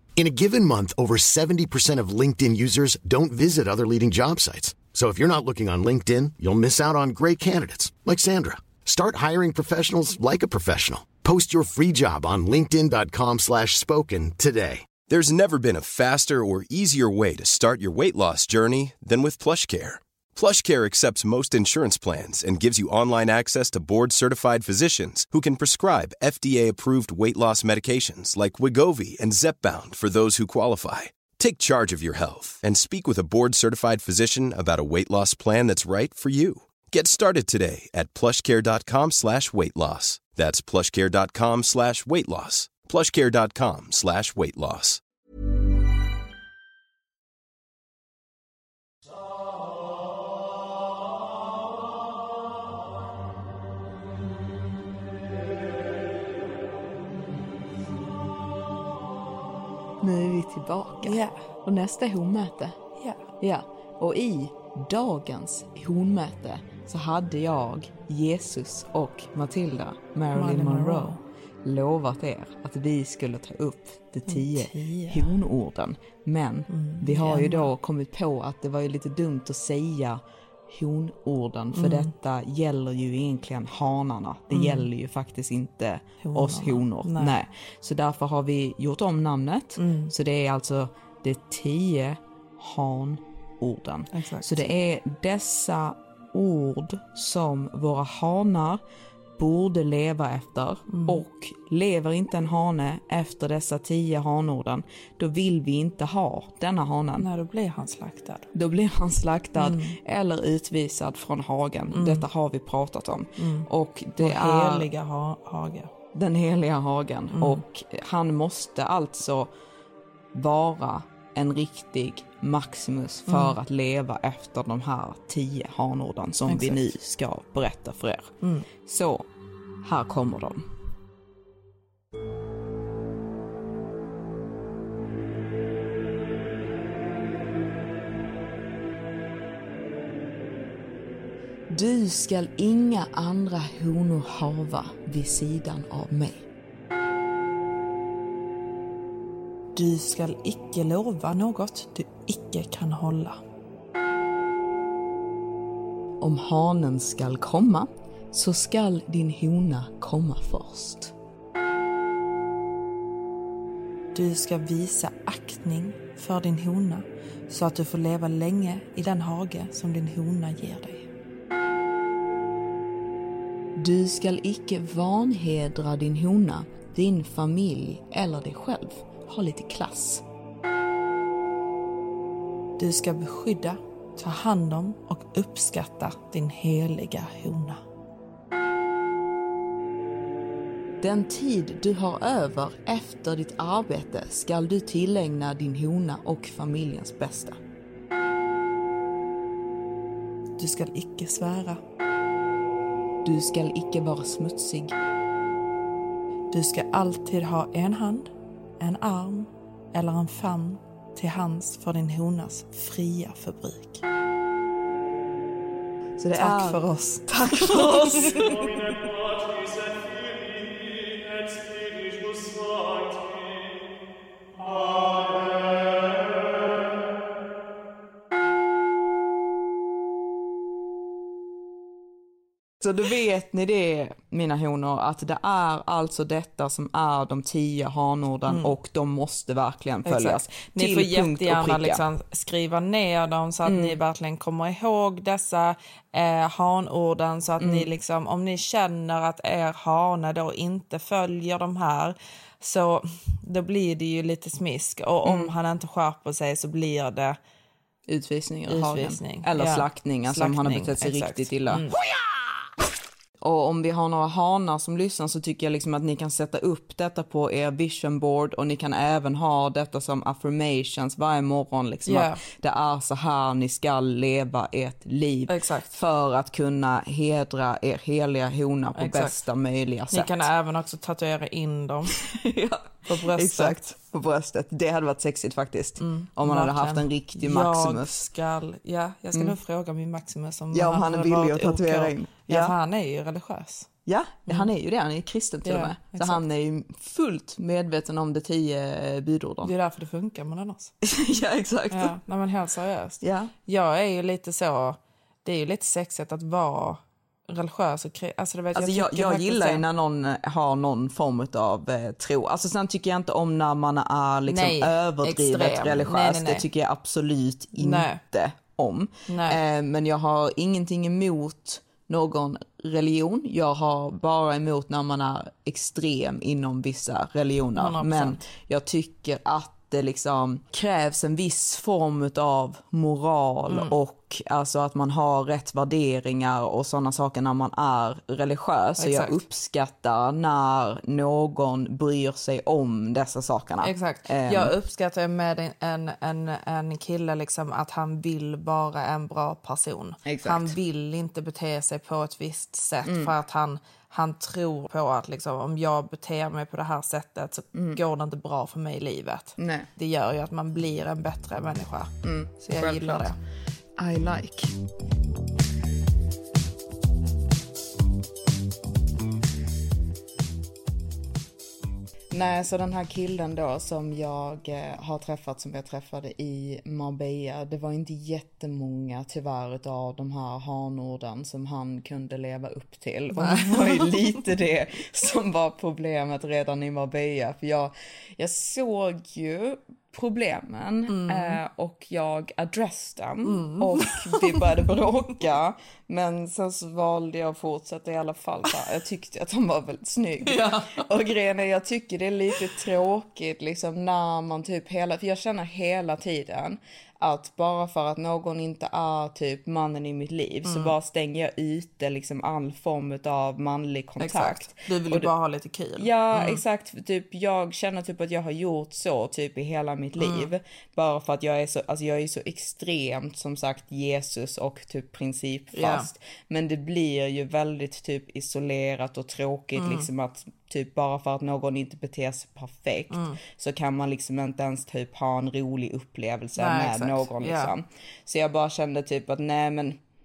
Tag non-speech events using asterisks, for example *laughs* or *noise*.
In a given month, over 70% of LinkedIn users don't visit other leading job sites. So if you're not looking on LinkedIn, you'll miss out on great candidates like Sandra. Start hiring professionals like a professional. Post your free job on linkedin.com/spoken today. There's never been a faster or easier way to start your weight loss journey than with PlushCare. PlushCare accepts most insurance plans and gives you online access to board-certified physicians who can prescribe FDA-approved weight loss medications like Wigovi and Zepbound for those who qualify. Take charge of your health and speak with a board-certified physician about a weight loss plan that's right for you. Get started today at plushcare.com slash weight loss. That's plushcare.com slash weight loss. plushcare.com slash weight loss. Nu är vi tillbaka. Ja. Och nästa är honmöte. Ja. Ja. Och i dagens honmöte så hade jag, Jesus och Matilda, Marilyn Monroe, Monroe. lovat er att vi skulle ta upp de tio, tio. honorden. Men vi har ju då kommit på att det var ju lite dumt att säga honorden för detta gäller ju egentligen hanarna. Det gäller ju faktiskt inte oss honor. Nej. Nej. Så därför har vi gjort om namnet. Så det är alltså de tio hanorden. Exakt. Så det är dessa ord som våra hanar borde leva efter och lever inte en hane efter dessa tio hanorden då vill vi inte ha denna hanen. När då blir han slaktad. Då blir han slaktad eller utvisad från hagen. Detta har vi pratat om. Och det Vår är heliga ha hage. den heliga hagen. Och han måste alltså vara en riktig Maximus för att leva efter de här tio hanorden som vi Exakt. nu ska berätta för er. Så, här kommer de. Du skall inga andra honor hava vid sidan av mig. Du skall icke lova något du icke kan hålla. Om hanen skall komma, så skall din hona komma först. Du ska visa aktning för din hona så att du får leva länge i den hage som din hona ger dig. Du skall icke vanhedra din hona, din familj eller dig själv. Ha lite klass. Du ska beskydda, ta hand om och uppskatta din heliga hona. Den tid du har över efter ditt arbete skall du tillägna din hona och familjens bästa. Du ska icke svära. Du skall icke vara smutsig. Du ska alltid ha en hand, en arm eller en famn till hands för din honas fria förbruk. Så det Tack är... för oss. Tack för oss. *laughs* hands. Så då vet ni det, mina honor, att det är alltså detta som är de tio hanorden och de måste verkligen följas. Mm. Exakt. Ni får jättegärna liksom skriva ner dem så att ni verkligen kommer ihåg dessa eh, hanorden så att ni liksom, om ni känner att er hane då inte följer de här så då blir det ju lite smisk och om han inte skärper sig så blir det Utvisning. Utvisning, Eller slaktning, alltså om han har Slaktning, betett sig exakt. riktigt illa. Och om vi har några hanar som lyssnar så tycker jag liksom att ni kan sätta upp detta på er vision board och ni kan även ha detta som affirmations varje morgon. Liksom Ja. att det är så här ni ska leva ert liv Exakt. för att kunna hedra er heliga hona på Exakt. bästa möjliga Ni sätt. kan även också tatuera in dem *laughs* på bröstet. exakt. På bröstet. Det hade varit sexigt faktiskt. om man hade haft en riktig Jag Maximus. ska, ja, jag ska nog fråga min Maximus om Ja, om han är villig att tatuera OK. in. Ja, Ja. för han är ju religiös. Ja, han är ju det. Han är ju kristen till Ja, och med. Så exakt. han är ju fullt medveten om de tio budorden. Det är därför det funkar mellan oss. *laughs* ja, exakt. Ja, nej, men helt seriöst. Ja. Jag är ju lite så, det är ju lite sexigt att vara religiös och alltså, du vet, Alltså jag, jag faktiskt gillar ju det. när någon eh, har någon form av eh, tro. Alltså sen tycker jag inte om när man är liksom Nej, överdrivet extrem. religiös. Nej, nej, nej. Det tycker jag absolut inte om. Eh, men jag har ingenting emot någon religion. Jag har bara emot när man är extrem inom vissa religioner. 100%. Men jag tycker att det liksom krävs en viss form av moral Mm. och alltså att man har rätt värderingar och sådana saker när man är religiös. Så jag Exakt. uppskattar när någon bryr sig om dessa sakerna. Exakt. Ehm, Jag uppskattar med en, en, en, kille liksom att han vill vara en bra person. Exakt. Mm. Han vill inte bete sig på ett visst sätt för att han, han tror på att liksom, om jag beter mig på det här sättet så går det inte bra för mig i livet. Mm. Nej. Det gör ju att man blir en bättre människa. så jag gillar det. I like. Nej, så den här killen då som jag eh, har träffat, som jag träffade i Marbella, det var inte jättemånga tyvärr av de här hanorden som han kunde leva upp till. Och det var ju *laughs* lite det som var problemet redan i Marbella, för jag, jag såg ju problemen eh, och jag addressed dem och vi började bråka. Men sen så valde jag att fortsätta i alla fall jag tyckte att han var väldigt snygg. Och grejen är jag tycker det är lite tråkigt liksom när man typ hela, för jag känner hela tiden att bara för att någon inte är typ mannen i mitt liv så bara stänger jag ute liksom all form av manlig kontakt. Exakt. Du vill ju bara ha lite kul. Ja exakt, typ jag känner typ att jag har gjort så typ i hela mitt liv. Bara för att jag är så, alltså jag är så extremt som sagt Jesus och typ principfast. Men det blir ju väldigt typ isolerat och tråkigt liksom att typ bara för att någon inte beter sig perfekt så kan man liksom inte ens typ ha en rolig upplevelse Nej, med exakt. någon liksom. Så jag bara kände typ att nej men